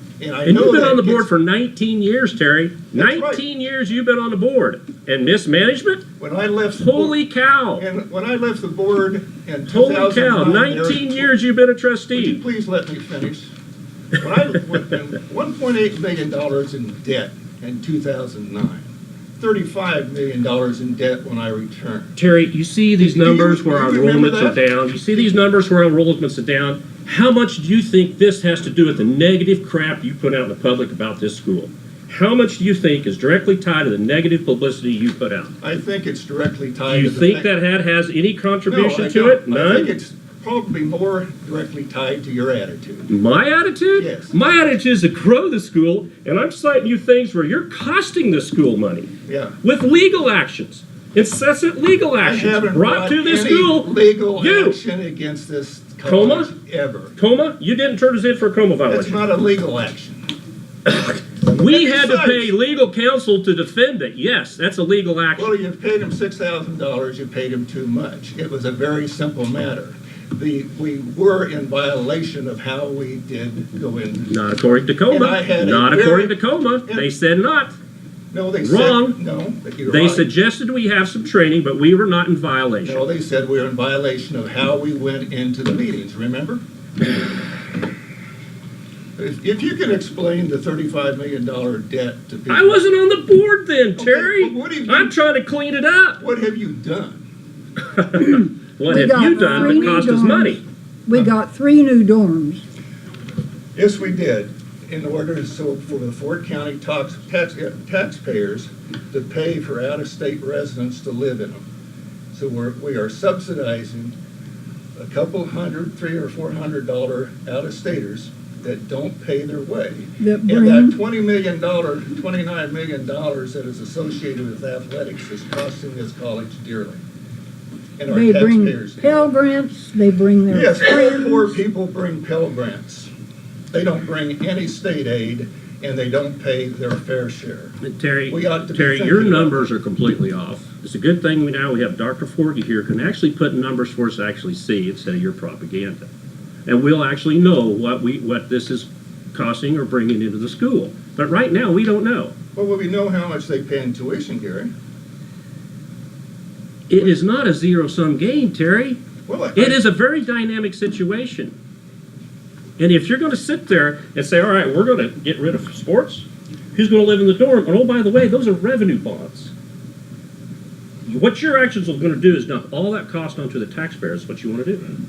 And I And know you've been that on the board gets- for 19 years, Terry. That's right. 19 years you've been on the board. And mismanagement? When I left. the board- Holy cow. And when I left the board in 2009. Holy cow. there- 19 years you've been a Would you trustee. please let me finish? When I, one point eight million dollars in debt in two thousand nine. Thirty-five million dollars in debt when I returned. Terry, you see these Do you- numbers do where our you remember enrollments are that? down. You see these numbers where our enrollments are down. How much do you think this has to do with the negative crap you put out in the public about this school? How much do you think is directly tied to the negative publicity you put out? I think it's directly Do tied. you to the think fact- that had has any No, I contribution to don't. it? I think None? it's probably more directly tied to your attitude. My attitude? Yes. My attitude is to grow the school, and I'm citing you things where you're costing the school money Yeah. with legal actions, incessant legal I actions haven't brought to this any school. Legal You. action against this Coma? college ever. Coma? You didn't turn us in for a coma That's violation. not a legal action. We And had to besides- pay legal counsel to defend it. Yes, that's a legal action. Well, you paid him six thousand dollars, you paid him too much. It was a very simple matter. The, we were in violation of how we did go in. Not according to And I coma. had a Not very- according to coma. and- They said not. No, they Wrong. said, no, but you're They right. suggested we have some training, but we were not in violation. No, they said we were in violation of how we went into the meetings, remember? If, if you can explain the thirty-five million dollar debt to people. I wasn't on the board then, Okay, Terry. but what have you- I'm trying to clean it up. What have you done? What We have got you done three that cost us dorms. money? We got three new dorms. Yes, we did, in order to, so for the Fort County tax, tax, taxpayers to pay for out-of-state residents to live in them. So we're, we are subsidizing a couple hundred, three or four hundred dollar out-of-staters that don't pay their way. That And that bring- twenty million dollar, twenty-nine million dollars that is associated with athletics is costing this college dearly. And our They bring taxpayers. dearly. Pell Grants, they bring their Yes, all poor friends. people bring Pell Grants. They don't bring any state aid, and they don't pay their fair share. And Terry, We ought to be Terry, thinking your about that. numbers are completely off. It's a good thing we now we have Dr. Forgy here can actually put numbers for us to actually see instead of your propaganda. And we'll actually know what we, what this is costing or bringing into the school. But right now, we don't know. Well, we know how much they pay in tuition, Gary. It is not a zero-sum game, Terry. Well, I- It is a very dynamic situation. And if you're going to sit there and say, all right, we're going to get rid of sports, who's going to live in the dorm? And oh, by the way, those are revenue bonds. What your actions are going to do is dump all that cost onto the taxpayers, what you want to do.